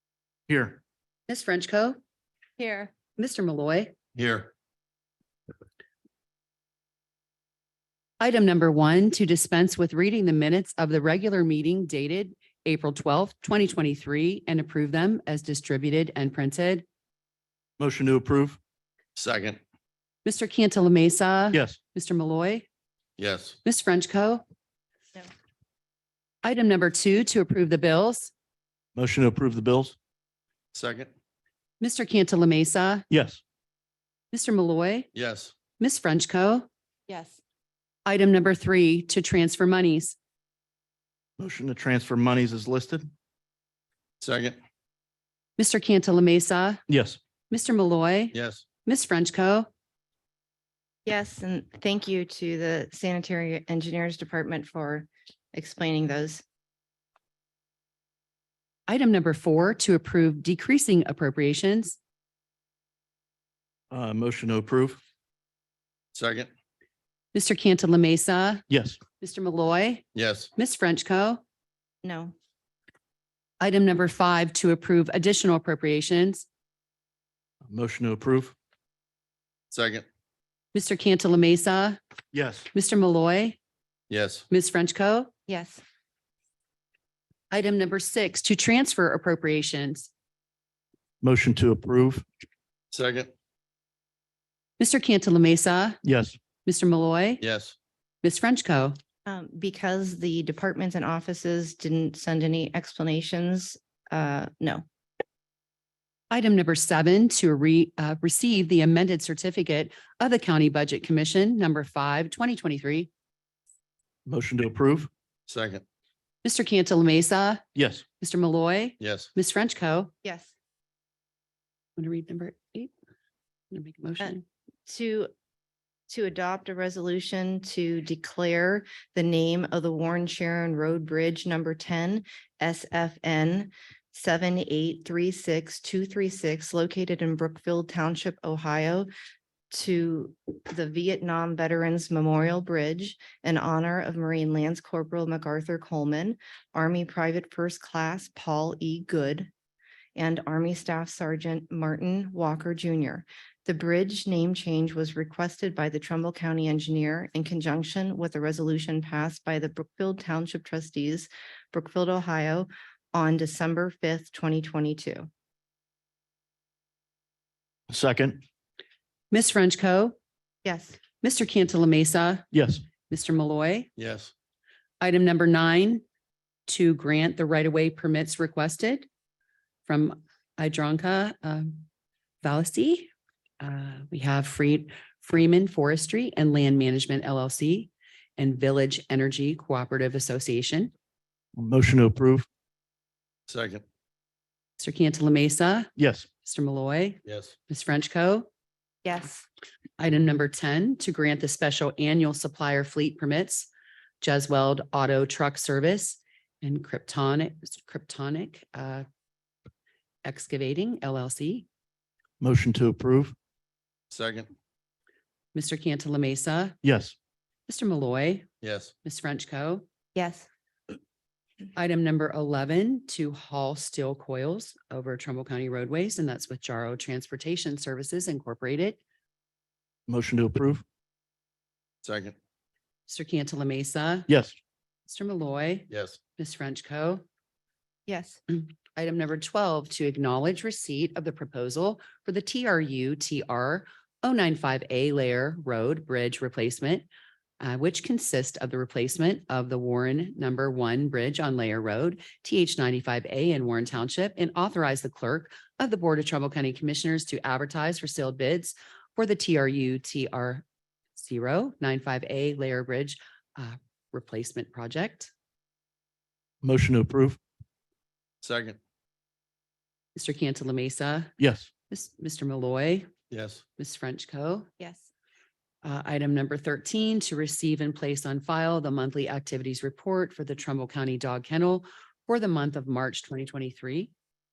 Here. Ms. Frenchco, Here. Mr. Malloy. Here. Item number one, to dispense with reading the minutes of the regular meeting dated April twelfth, twenty twenty-three, and approve them as distributed and printed. Motion to approve. Second, Mr. Cantala Mesa. Yes. Mr. Malloy. yes, Ms. Frenchco. No. Item number two, to approve the bills. Motion to approve the bills. second, Mr. Cantala Mesa, Yes. Mr. Malloy, yes, Ms. Frenchco. Yes. Item number three, to transfer monies. Motion to transfer monies is listed. second, Mr. Cantala Mesa, Yes. Mr. Malloy, yes, Ms. Frenchco. Yes, and thank you to the sanitary engineers department for explaining those. Item number four, to approve decreasing appropriations. Uh, motion to approve. second, Mr. Cantala Mesa, Yes. Mr. Malloy, yes, Ms. Frenchco. No. Item number five, to approve additional appropriations. Motion to approve. second, Mr. Cantala Mesa, Yes. Mr. Malloy, yes, Ms. Frenchco. Yes. Item number six, to transfer appropriations. Motion to approve. second, Mr. Cantala Mesa, Yes. Mr. Malloy, yes, Ms. Frenchco. Um, because the departments and offices didn't send any explanations, uh, no. Item number seven, to re, uh, receive the amended certificate of the County Budget Commission, number five, 2023. Motion to approve. second, Mr. Cantala Mesa, Yes. Mr. Malloy, yes, Ms. Frenchco. Yes. Want to read number eight? I'm gonna make a motion. to, to adopt a resolution to declare the name of the Warren Sharon Road Bridge number ten, SFN seven eight three six two three six, located in Brookfield Township, Ohio, to the Vietnam Veterans Memorial Bridge in honor of Marine Lance Corporal MacArthur Coleman, Army Private First Class Paul E. Good, and Army Staff Sergeant Martin Walker Jr. The bridge name change was requested by the Trumbull County Engineer in conjunction with a resolution passed by the Brookfield Township Trustees, Brookfield, Ohio, on December fifth, twenty twenty-two. Second. Ms. Frenchco, Yes. Mr. Cantala Mesa, Yes. Mr. Malloy. yes, Item number nine, to grant the right-of-way permits requested from Idronka um, Valisi. Uh, We have Free- Freeman Forestry and Land Management LLC and Village Energy Cooperative Association. Motion to approve. second, Mr. Cantala Mesa, Yes. Mr. Malloy, yes, Ms. Frenchco. Yes. Item number ten, to grant the special annual supplier fleet permits, Jesweld Auto Truck Service and Kryptonic, Kryptonic uh, Excavating LLC. Motion to approve. second, Mr. Cantala Mesa, Yes. Mr. Malloy, yes, Ms. Frenchco. Yes. Item number eleven, to haul steel coils over Trumbull County roadways, and that's with Jaro Transportation Services Incorporated. Motion to approve. second, Mr. Cantala Mesa, Yes. Mr. Malloy, yes, Ms. Frenchco. Yes. Item number twelve, to acknowledge receipt of the proposal for the TRU TR 095A layer road bridge replacement, uh, which consists of the replacement of the Warren Number One Bridge on Layer Road, TH 95A in Warren Township, and authorize the clerk of the Board of Trumbull County Commissioners to advertise for sealed bids for the TRU TR 095A layer bridge uh, replacement project. Motion to approve. second, Mr. Cantala Mesa, Yes. Ms- Mr. Malloy. yes, Ms. Frenchco. Yes. Uh, Item number 13, to receive and place on file the monthly activities report for the Trumbull County Dog Kennel for the month of March 2023.